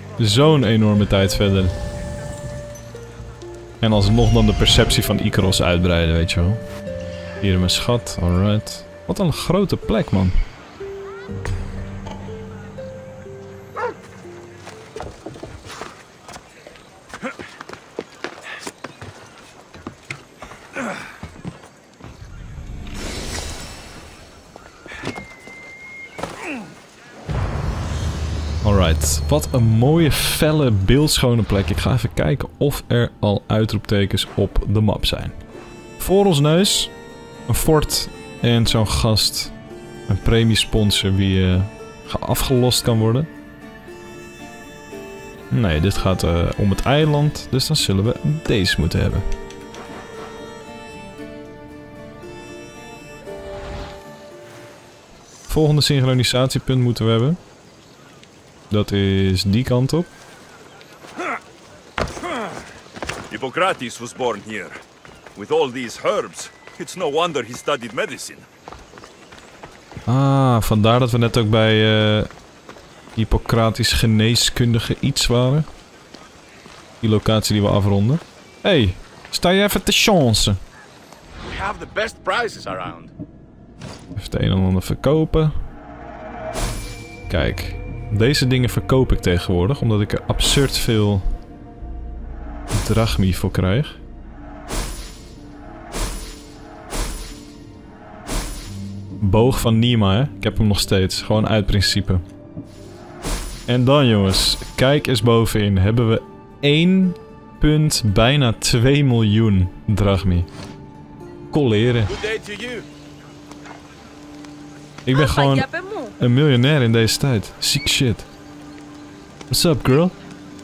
Zo'n enorme tijd verder. En alsnog dan de perceptie van Icaros uitbreiden, weet je wel. Hier mijn schat, alright. Wat een grote plek, man. Alright, wat een mooie, felle, beeldschone plek. Ik ga even kijken of er al uitroeptekens op de map zijn. Voor ons neus, een fort en zo'n gast. Een premiesponsor eh, ge- afgelost kan worden. Nee, dit gaat eh, om het eiland, dus dan zullen we deze moeten hebben. Volgende synchronisatiepunt moeten we hebben. Dat is die kant op. Hippocrates was born here. With all these herbs, it's no wonder he studied medicine. Ah, vandaar dat we net ook bij eh Hippocratisch geneeskundige iets waren. Die locatie die we afronden. hey, sta je even te chance? We have the best prices around. Even het een en ander verkopen. Kijk, deze dingen verkoop ik tegenwoordig, omdat ik er absurd veel drachmi voor krijg. Boog van Nima, hè? Ik heb hem nog steeds. Gewoon uit principe. En dan, jongens. Kijk eens bovenin. Hebben we 1 punt bijna 2 miljoen drachmi. Colleren. Good day to you. Ik ben gewoon een miljonair in deze tijd. Ziek shit. What's up, girl?